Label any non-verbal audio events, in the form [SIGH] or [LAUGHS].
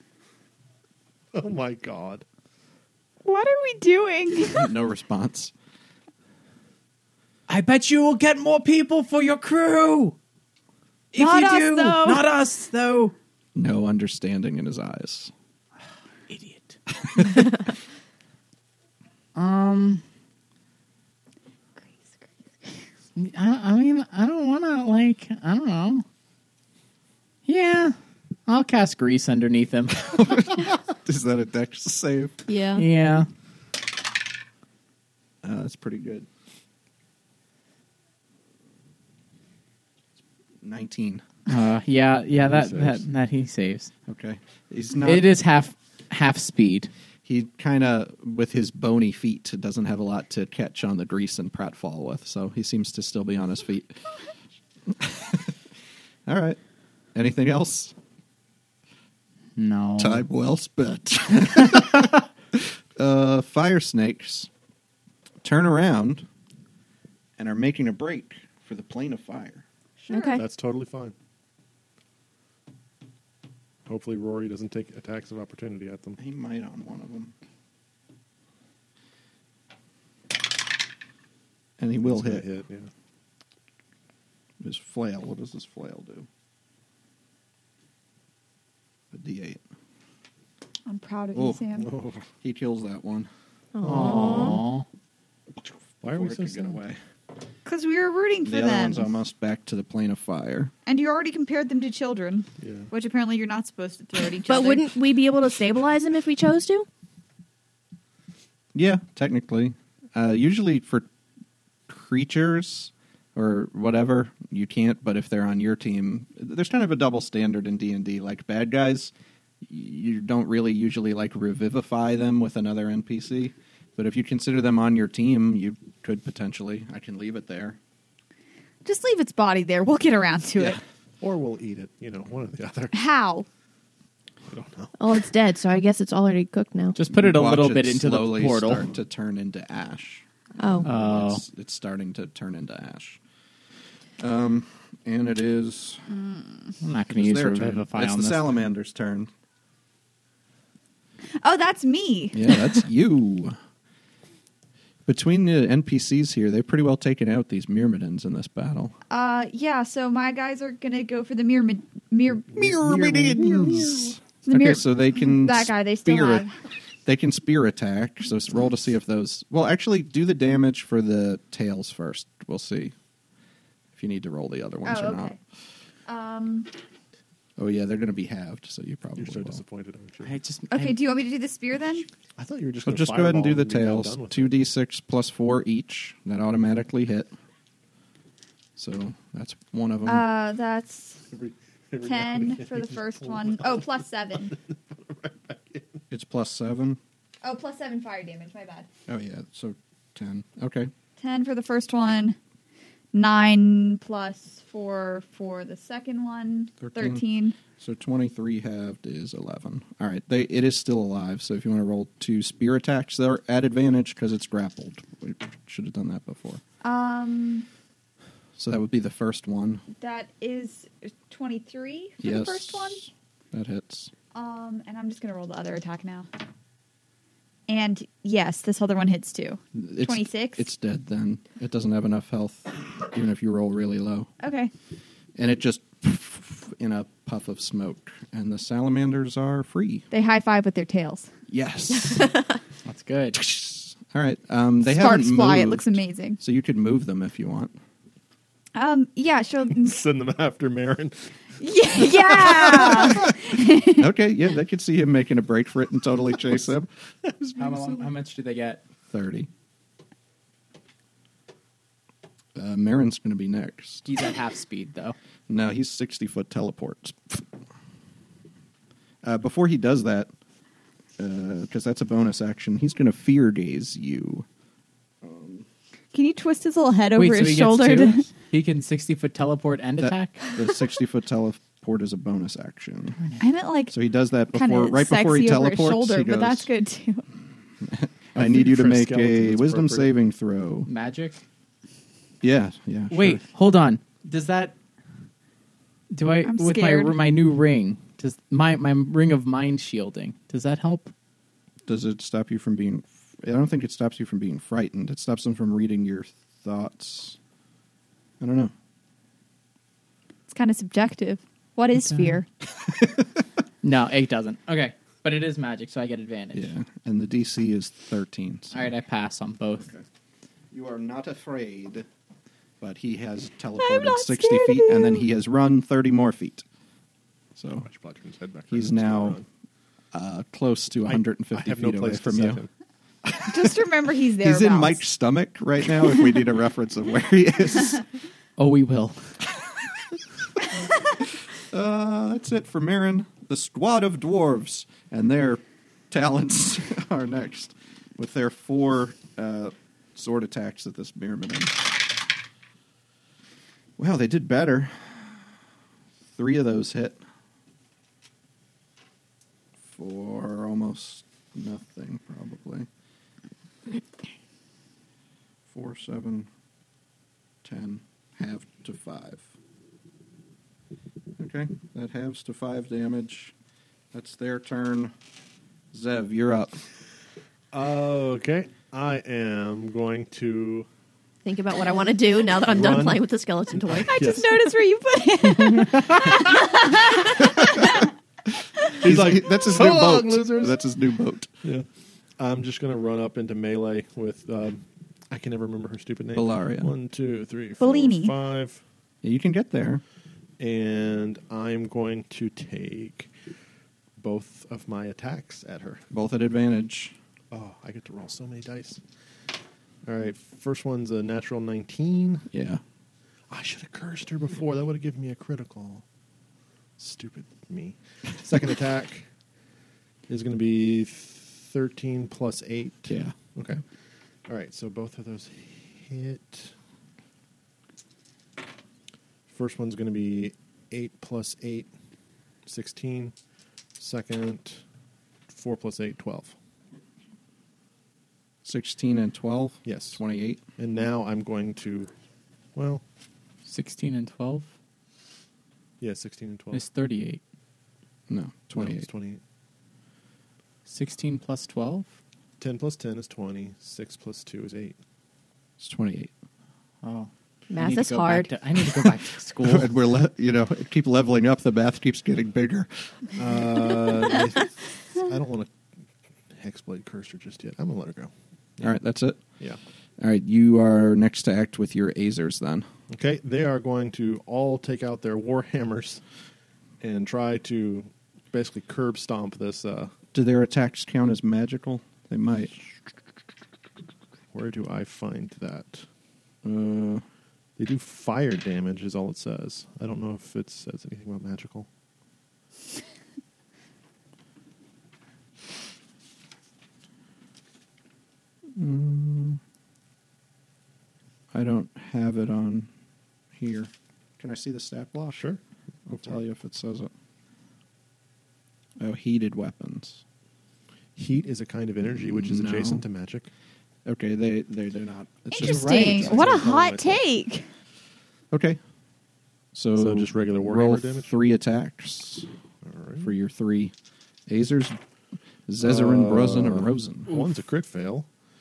Oh my god. what are we [LAUGHS] doing? No response. I bet you will get more people for your crew. If Not you us, do, though. not us though. No understanding in his eyes. Idiot. [LAUGHS] um. I, I mean, I don't want to, like, I don't know. Yeah. I'll cast grease underneath [LAUGHS] him. Is that a dex save? Yeah. yeah. Uh, that's pretty good. 19. Uh, yeah, yeah, that, saves. that, that he saves. Okay. He's not. it is half half speed. He kind of, with his bony feet, doesn't have a lot to catch on the grease and pratfall with, so he seems to still be on his feet. [LAUGHS] All right. Anything else? No. Time well spent. [LAUGHS] uh, fire snakes turn around and are making a break for the plane of fire. Okay. That's totally fine. Hopefully, Rory doesn't take attacks of opportunity at them. He might on one of them. And he will It's gonna hit. Yeah. His flail. What does his flail do? A D8. I'm proud of Oh. you, Sam. Oh, He kills that one. Aw. why are we so Before it can sad? get away? Because we were rooting for The other them, one's almost back to the plane of fire. and you already compared them to children, Yeah. which apparently you're not supposed to throw at each But other. wouldn't we be able to stabilize him if we chose to? Yeah, technically. Uh, usually for creatures or whatever, you can't. But if they're on your team, there's kind of a double standard in D and D. Like bad guys, you don't really usually like revivify them with another NPC. But if you consider them on your team, you could potentially. I can leave it there. just leave its body there? We'll get around to it. Or we'll eat it. You know, one or the other. [LAUGHS] How? I don't know. Oh, it's dead, so I guess it's already cooked now. Just put it a Watch little bit into the slowly portal. Start to turn into ash. oh, Oh. It's, it's starting to turn into ash. Um, and it is. I'm not going It's to use their turn. revivify It's on the this. salamander's turn. Oh, that's me. Yeah, that's [LAUGHS] you. Between the NPCs here, they've pretty well taken out these Myrmidons in this battle. Uh, yeah. So my guys are gonna go for the mirror, mirror, Myrmidons. The okay, Myr- so they can [LAUGHS] that guy they still spear, have. They can spear attack. So s- roll to see if those. Well, actually, do the damage for the tails first. We'll see if you need to roll the other ones Oh, or not. okay. Um. Oh yeah, they're going to be halved, so you probably You're so will. disappointed, aren't you? I just, Okay. I- Do you want me to do the spear then? I thought you were just So going to just go ahead and do the tails. Two [LAUGHS] d six plus four each. That automatically hit. So that's one of them. Uh, that's ten for the first one. Oh, [LAUGHS] plus seven. it's plus seven. Oh, plus seven fire damage. My bad. Oh yeah, so ten. Okay. Ten for the first one. Nine plus four for the second one. Thirteen. Thirteen. So twenty three halved is eleven. All right. They it is still alive. So if you want to roll two spear attacks, they're at advantage because it's grappled. We should have done that before. Um, So that would be the first one. that is twenty-three for yes. the first one. That hits. Um, and I'm just gonna roll the other attack now. And yes, this other one hits too. It's- 26? It's dead then. It doesn't have enough health, even if you roll really low. Okay. and it just [LAUGHS] in a puff of smoke and the salamanders are free They high five with their tails. [LAUGHS] yes That's good. all right um they Sparks haven't fly. It moved, looks amazing. so you could move them if you want Um, [LAUGHS] yeah, she'll. [LAUGHS] Send them after Marin. yeah! [LAUGHS] okay, yeah, they could see him making a break for it and totally chase him. How, mu- how much do they get? 30. Uh, Marin's going to be next. He's at half speed though. No, he's 60 foot teleports. Uh, before he does that, because that's a bonus action, he's going to fear gaze you. Can you twist his little head over Wait, so his he shoulder? [LAUGHS] gets two? to- He can sixty foot teleport and That- attack. The 60 foot [LAUGHS] teleport is a bonus action. I meant like So he does that kind before, of right sexy before he over his teleports. shoulder, he but goes, that's good too. I, I need think you to for a make skeleton, a it's wisdom appropriate. saving throw. Magic. Yeah, yeah. sure. Wait, hold on. Does that? Do I I'm with scared. my my new ring? Does my my ring of mind shielding? Does that help? Does it stop you from being? I don't think it stops you from being frightened. It stops them from reading your thoughts. I don't know. It's kind of subjective. What is fear? No, it doesn't. Okay, but it is magic, so I get advantage. Yeah, and the DC is thirteen. so- All right, I pass on both. You are not afraid, but he has I'm teleported not sixty scared of feet, and then you. he has run thirty more feet. So Watch Blotch turn his head back he's around. now uh, close to one I- hundred and I fifty have feet no away place to from set you. him. Just remember he's [LAUGHS] there. He's in Mike's stomach right now. If we need a reference of where he [LAUGHS] is, Oh, we will. Uh, that's it for Marin. The squad of dwarves and their talents [LAUGHS] are next with their four uh, sword attacks at this Merriman. Wow, they did better. Three of those hit for almost nothing, probably. Four, seven, ten, half to five. Okay, that halves to five damage. That's their turn. Zev, you're up. Okay, I am going to. Think about what I want to do now that I'm done Run. playing with the skeleton [LAUGHS] toy. [LAUGHS] I just Yes. noticed where you put it. He's like, that's his "So new long, boat. losers." That's his new boat. Yeah. I'm just going to run up into melee with. Um, I can never remember her stupid name. Bellaria. One, two, three, four, Bellini. five. You can get there. And I'm going to take both of my attacks at her. Both at advantage. Oh, I get to roll so many dice. All right, first one's a natural 19. Yeah. I should have cursed her before. That would have given me a critical. Stupid me. Second attack is going to be 13 plus 8. Yeah. Okay. All right, so both of those hit. First one's going to be 8 plus 8, 16. Second, 4 plus 8, 12. 16 and 12? Yes. 28. And now I'm going to, well, Sixteen and twelve yeah, 16 and 12. is thirty-eight. No, No, it's 28. 28. Sixteen plus twelve. 10 plus 10 is 20. 6 plus 2 is 8. It's 28. Oh, I Math need to is go hard. back to- I need to go back to school. and we're, le- you know, keep leveling up. The math keeps getting bigger. Uh, I don't want to hexblade curse her just yet. I'm going to let her go. All right, that's it. Yeah. All right, you are next to act with your Azers then. Okay, they are going to all take out their war hammers and try to basically curb stomp this. Uh, Do their attacks count as magical? They might. where do I find that? Uh, They do fire damage, is all it says. I don't know if it says anything about magical. I don't have it on here. Can I see the stat block? Sure. I'll tell you if it says it. Oh, heated weapons. Heat is a kind of energy which is No. adjacent to magic. Okay, they they they're not. It's just- Interesting. right. What a That's what I hot thought. take. okay. So, So just regular Warhammer roll damage? Three attacks All right. for your three Azers, Zezerin, Uh, Brozen, and Rosen. One's a crit fail.